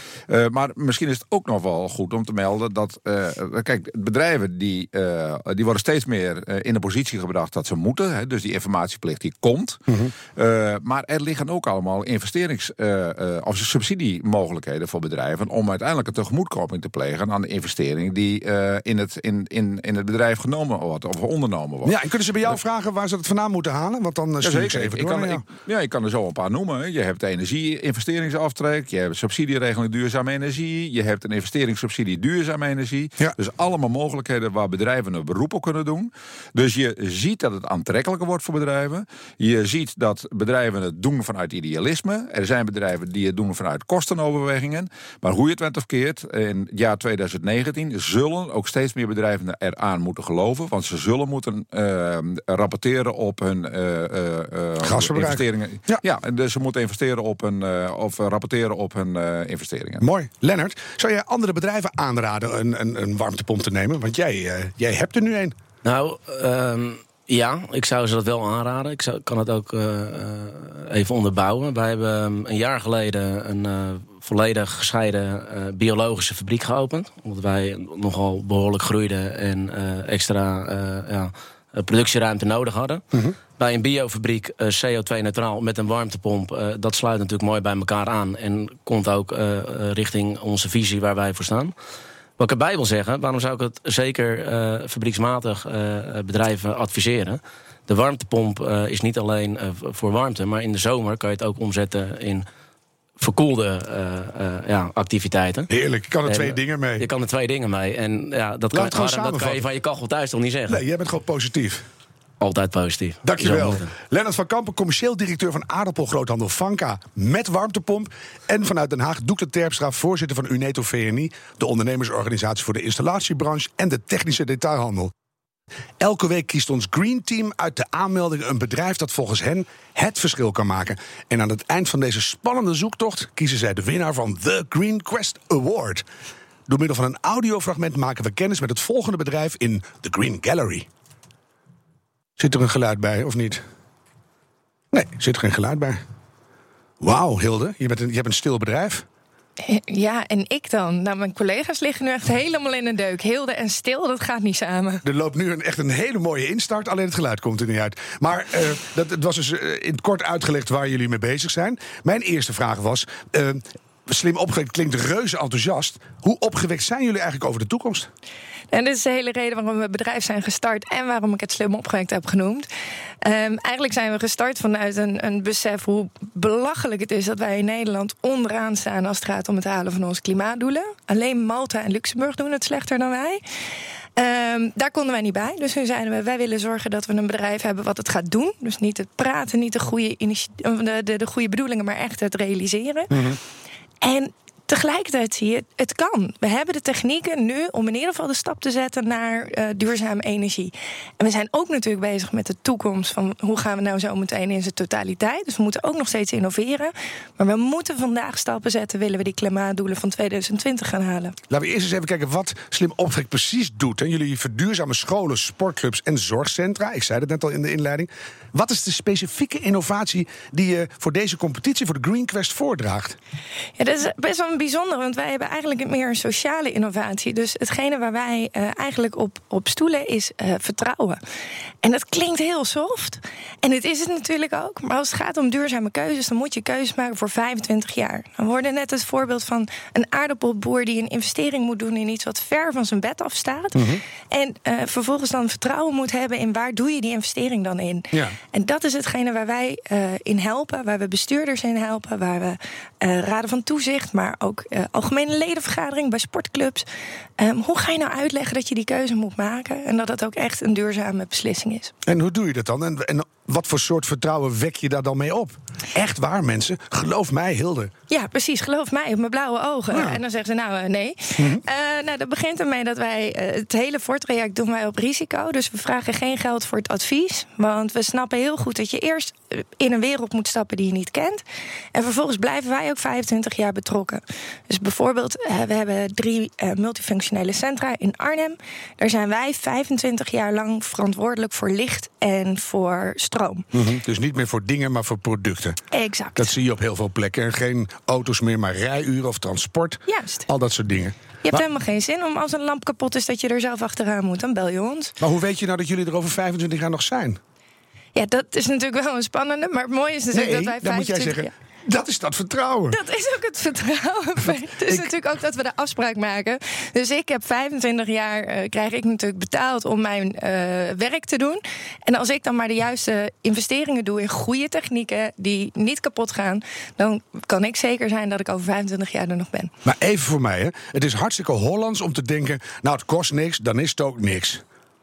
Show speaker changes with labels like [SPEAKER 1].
[SPEAKER 1] maar misschien is het ook nog wel goed om te melden dat. kijk, bedrijven die, die worden steeds meer uh, in de positie gebracht dat ze moeten. Hè, dus die informatieplicht die komt. Mm -hmm. uh, maar er liggen ook allemaal investerings- uh, of subsidiemogelijkheden voor bedrijven om uiteindelijk een tegemoetkoming te plegen aan de investering die in, het, in, in, in het bedrijf genomen wordt of ondernomen wordt.
[SPEAKER 2] Ja, en kunnen ze bij jou vragen waar ze het vandaan moeten halen? Want dan ja, zeker. Even ik,
[SPEAKER 1] kan,
[SPEAKER 2] ja.
[SPEAKER 1] Ik, ja, ik kan er zo een paar noemen. Je hebt energie-investeringsaftrek, je hebt subsidieregeling duurzame energie, je hebt een investeringssubsidie duurzame energie. Ja. Dus allemaal mogelijkheden waar bedrijven een beroep op kunnen doen. Dus je ziet dat het aantrekkelijker wordt voor bedrijven. Je ziet dat bedrijven het doen vanuit idealisme. Er zijn bedrijven die het doen vanuit kostenoverwegingen. Maar hoe je het went of keert, in het jaar 2019 zullen ook steeds meer bedrijven eraan moeten geloven. Want ze zullen moeten uh, rapporteren op hun uh, investeringen. Ja. ja, dus ze moeten investeren op hun, of rapporteren op hun investeringen.
[SPEAKER 2] Mooi. Lennart, zou jij andere bedrijven aanraden een, een, een warmtepomp te nemen? Want jij, jij hebt er nu een.
[SPEAKER 3] Nou, um, ja, ik zou ze dat wel aanraden. Ik zou, kan het ook uh, even onderbouwen. Wij hebben ehm, een jaar geleden een uh, volledig gescheiden biologische fabriek geopend. Omdat wij nogal behoorlijk groeiden en extra ja, productieruimte nodig hadden. Bij een biofabriek CO2-neutraal met een warmtepomp, dat sluit natuurlijk mooi bij elkaar aan en komt ook richting onze visie waar wij voor staan. Wat ik erbij wil zeggen, waarom zou ik het zeker fabrieksmatig bedrijven adviseren? De warmtepomp is niet alleen voor warmte, maar in de zomer kan je het ook omzetten in verkoelde ja, activiteiten.
[SPEAKER 2] Heerlijk, je kan er twee dingen mee.
[SPEAKER 3] Je kan er twee dingen mee. En ja, dat, kan, dat kan je van je kachel thuis toch niet zeggen?
[SPEAKER 2] Nee, jij bent gewoon positief.
[SPEAKER 3] Altijd positief.
[SPEAKER 2] Dankjewel. Lennart van Kampen, commercieel directeur van aardappelgroothandel Vanka met warmtepomp. En vanuit Den Haag Doekle Terpstra, voorzitter van Uneto VNI, de ondernemersorganisatie voor de installatiebranche en de technische detailhandel. Elke week kiest ons Green Team uit de aanmeldingen een bedrijf dat volgens hen het verschil kan maken. En aan het eind van deze spannende zoektocht kiezen zij de winnaar van The Green Quest Award. Door middel van een audiofragment maken we kennis met het volgende bedrijf in The Green Gallery. Zit er een geluid bij of niet? Nee, zit er geen geluid bij. Wauw, Hilde, je, bent een, je hebt een stil bedrijf.
[SPEAKER 4] Ja, en ik dan? Nou, mijn collega's liggen nu echt helemaal in een deuk. Hilde en stil, dat gaat niet samen.
[SPEAKER 2] Er loopt nu een, echt een hele mooie instart, alleen het geluid komt er niet uit. Maar uh, dat, het was dus uh, in het kort uitgelegd waar jullie mee bezig zijn. Mijn eerste vraag was... Uh, slim opgewekt klinkt reuze enthousiast. Hoe opgewekt zijn jullie eigenlijk over de toekomst?
[SPEAKER 4] En dit is de hele reden waarom we het bedrijf zijn gestart en waarom ik het slim opgewekt heb genoemd. Um, eigenlijk zijn we gestart vanuit een, een, besef hoe belachelijk het is dat wij in Nederland onderaan staan als het gaat om het halen van onze klimaatdoelen. Alleen Malta en Luxemburg doen het slechter dan wij. Um, daar konden wij niet bij. Dus nu zeiden we, wij willen zorgen dat we een bedrijf hebben wat het gaat doen. Dus niet het praten, niet de goede, de, de, de goede bedoelingen, maar echt het realiseren. Mm -hmm. En tegelijkertijd zie je, het kan. We hebben de technieken nu om in ieder geval de stap te zetten naar uh, duurzame energie. En we zijn ook natuurlijk bezig met de toekomst van hoe gaan we nou zo meteen in zijn totaliteit. Dus we moeten ook nog steeds innoveren. Maar we moeten vandaag stappen zetten, willen we die klimaatdoelen van 2020 gaan halen.
[SPEAKER 2] Laten we eerst eens even kijken wat Slim Optrek precies doet. En jullie verduurzamen scholen, sportclubs en zorgcentra. Ik zei het net al in de inleiding. Wat is de specifieke innovatie die je voor deze competitie, voor de Green Quest, voordraagt?
[SPEAKER 4] Ja, dat is best wel een bijzonder, want wij hebben eigenlijk meer een sociale innovatie. Dus hetgene waar wij uh, eigenlijk op, op stoelen is uh, vertrouwen. En dat klinkt heel soft. En het is het natuurlijk ook. Maar als het gaat om duurzame keuzes, dan moet je keuzes maken voor 25 jaar. We hoorden net het voorbeeld van een aardappelboer die een investering moet doen in iets wat ver van zijn bed afstaat. Mm -hmm. En uh, vervolgens dan vertrouwen moet hebben in waar doe je die investering dan in. Ja. En dat is hetgene waar wij in helpen, waar we bestuurders in helpen, waar we raden van toezicht, maar ook uh, algemene ledenvergadering bij sportclubs. Um, hoe ga je nou uitleggen dat je die keuze moet maken en dat het ook echt een duurzame beslissing is?
[SPEAKER 2] En hoe doe je dat dan? En, en wat voor soort vertrouwen wek je daar dan mee op? Echt waar, mensen. Geloof mij, Hilde.
[SPEAKER 4] Ja, precies. Geloof mij, op mijn blauwe ogen. Ja. En dan zeggen ze, nou, uh, nee. Mm -hmm. uh, nou, dat begint ermee dat wij... Uh, het hele voortraject doen wij op risico. Dus we vragen geen geld voor het advies. Want we snappen heel goed dat je eerst in een wereld moet stappen die je niet kent. En vervolgens blijven wij ook 25 jaar betrokken. Dus bijvoorbeeld, we hebben drie multifunctionele centra in Arnhem. Daar zijn wij 25 jaar lang verantwoordelijk voor licht en voor stroom.
[SPEAKER 2] Mm -hmm. Dus niet meer voor dingen, maar voor producten.
[SPEAKER 4] Exact.
[SPEAKER 2] Dat zie je op heel veel plekken. En geen auto's meer, maar rijuren of transport.
[SPEAKER 4] Juist.
[SPEAKER 2] Al dat soort dingen.
[SPEAKER 4] Je hebt maar, helemaal geen zin om als een lamp kapot is dat je er zelf achteraan moet. Dan bel je ons.
[SPEAKER 2] Maar hoe weet je nou dat jullie er over 25 jaar nog zijn?
[SPEAKER 4] Ja, dat is natuurlijk wel een spannende. Maar het mooie is natuurlijk
[SPEAKER 2] nee,
[SPEAKER 4] dat wij 25
[SPEAKER 2] dan moet jij zeggen,
[SPEAKER 4] jaar...
[SPEAKER 2] Dat is dat vertrouwen.
[SPEAKER 4] Dat is ook het vertrouwen. Het is ik... natuurlijk ook dat we de afspraak maken. Dus ik heb 25 jaar, uh, krijg ik natuurlijk betaald om mijn uh, werk te doen. En als ik dan maar de juiste investeringen doe in goede technieken die niet kapot gaan, dan kan ik zeker zijn dat ik over 25 jaar er nog ben.
[SPEAKER 2] Maar even voor mij, hè. het is hartstikke Hollands om te denken, nou het kost niks, dan is het ook niks.